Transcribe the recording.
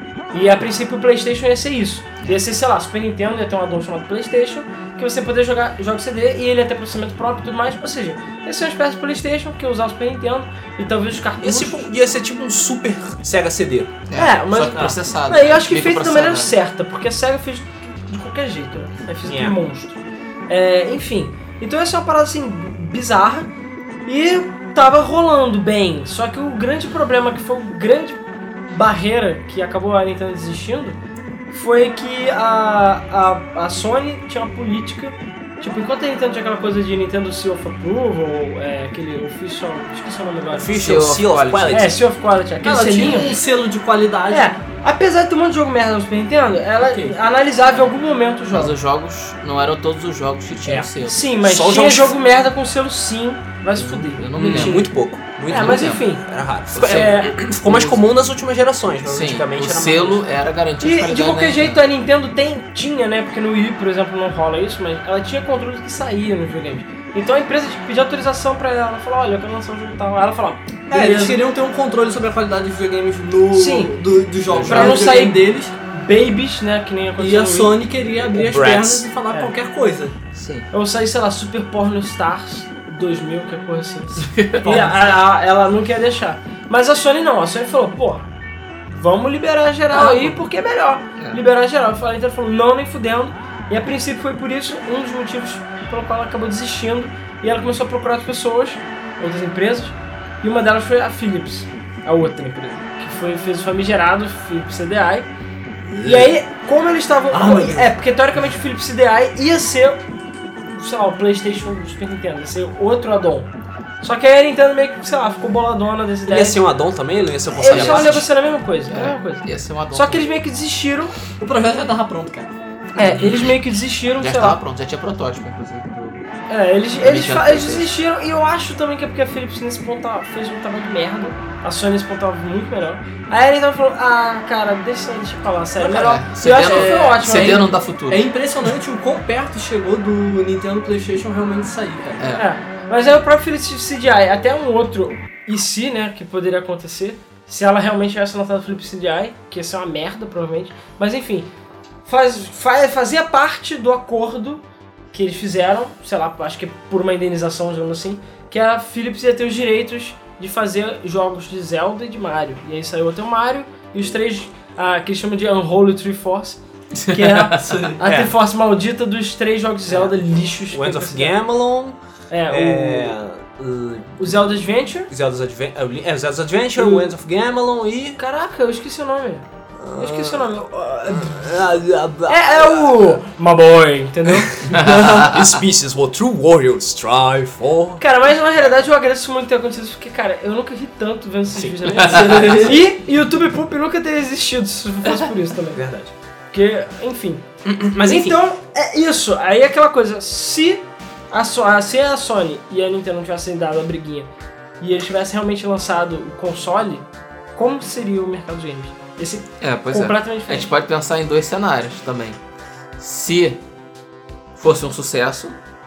E a princípio o PlayStation ia ser isso. Ia ser, sei lá, Super Nintendo ia ter um addon chamado PlayStation, que você poderia jogar jogos CD e ele ia ter processamento próprio e tudo mais. Ou seja, ia ser uma espécie de PlayStation que ia usar o Super Nintendo e talvez os Ia cartuchos. ser, tipo, ia ser tipo um super Sega CD. É, mas- Só que processado. Não, eu acho que Meio feito da maneira processado, né? certa, porque a SEGA fez de qualquer jeito, né? Ela fez Yeah. um monstro. É, enfim, então essa é uma parada assim bizarra e tava rolando bem. Só que o grande problema, que foi o grande barreira que acabou a Nintendo desistindo, foi que a, a, a Sony tinha uma política. Tipo, enquanto a Nintendo tinha aquela coisa de Nintendo Seal of Approval, ou é, aquele official. Esqueci o nome agora. Official Seal of É, Quality. Seal of Quality, aquele Ela selinho. tinha um selo de qualidade. É, apesar de ter um monte de jogo merda no Super Nintendo, ela Ok. analisava em algum momento o Mas jogo. os jogos não eram todos os jogos que tinham É. selo. Sim, mas Só os tinha jogos- jogo merda com selo sim, vai se fuder. Eu não me É, lembro. muito pouco. Muito É, pouco mas tempo. enfim. Era raro. Ficou, Você- é, É, ficou mais comum nas últimas gerações, mas Sim, antigamente o era selo era garantido e de né? qualquer jeito a Nintendo tem, tinha, né? Porque no Wii, por exemplo, não rola isso, mas ela tinha controle do que saía nos videogames. Então a empresa tipo, pedia autorização pra ela, ela falou, olha, eu quero lançar um jogo tal. Aí ela falou, É, eles beleza, queriam ter um controle sobre a qualidade dos videogames no, Sim. do- dos jogos. Pra do não videogame sair- deles. babies, né? Que nem E aconteceu a no Wii. Sony queria abrir O as Bratz. pernas e falar É. qualquer coisa. Sim. Ou sair, sei lá, Super Porno Stars 2000, que é coisa assim. e a- a- ela não quer deixar. Mas a Sony não, a Sony falou, pô, vamos liberar geral Ah, aí porque é melhor. É. Liberar geral. A Nintendo falou, não, nem fudendo. E a princípio foi por isso um dos motivos pelo qual ela acabou desistindo. E ela começou a procurar outras pessoas, outras empresas. E uma delas foi a Philips, a outra empresa, que foi, fez o famigerado Philips CDI. E aí, como eles estavam. É. Ah, meu Deus. é, porque teoricamente o Philips CDI ia ser, sei lá, o PlayStation o Super Nintendo, ia ser outro addon. Só que aí a Nintendo meio que, sei lá, ficou boladona dessa Ele ideia. ia ser um addon também? Ele ia ser um Eles console estavam à parte? negociando a mesma coisa, a mesma coisa. É, ia ser uma dor. Só que eles meio que desistiram. O projeto já tava pronto, cara. É, Uhum. eles meio que desistiram, já sei estava lá. pronto, já tinha protótipo, inclusive. do- É, eles, Também eles, já fa- tem eles isso. desistiram e eu acho também que é porque a Philips nesse ponto tava- fez um trabalho de merda. A Sony nesse ponto tava muito melhor. Aí a Nintendo falou, ah, cara, deixa, deixa pra lá, sério, Não, melhor. cara, eu CD acho que foi É, não- ótimo. CD aí- não dá futuro. É impressionante o quão perto chegou do Nintendo Playstation realmente sair, cara. É. É, mas aí o próprio Philips CDI, até um outro e se, né, que poderia acontecer, se ela realmente tivesse lançado o Philips CDI, que ia ser uma merda, provavelmente. Mas enfim, faz, fa- fazia parte do acordo que eles fizeram, sei lá, acho que por uma indenização, digamos assim, que a Philips ia ter os direitos de fazer jogos de Zelda e de Mario. E aí saiu até o Mario e os três, ah, que eles chamam de Unholy Tree Force, que é a, a É. Triforce maldita dos três jogos de Zelda lixos. que O End of apareceram. Gamelon, É, é, o o, o Zelda Adventure. Zelda's Adventure, é, o Zelda's Adventure, o End of Gamelon e... Caraca, eu esqueci o nome. Eu esqueci o nome. Ah, É, é o. Maboy, entendeu? ah, ah. Species what true warriors strive for. Cara, mas na realidade eu agradeço muito ter acontecido isso, porque, cara, eu nunca ri tanto vendo esses Sim. vídeos na minha vida. E YouTube Poop nunca teria existido se não fosse por isso também. Verdade. Porque, enfim. Mas enfim, Então, é isso. Aí é aquela coisa, se a, So- a- se a Sony e a Nintendo tivessem dado a briguinha e eles tivessem realmente lançado o console, como seria o mercado de games? Esse É, pois é. completamente A gente diferente. pode pensar em dois cenários também. Se fosse um sucesso,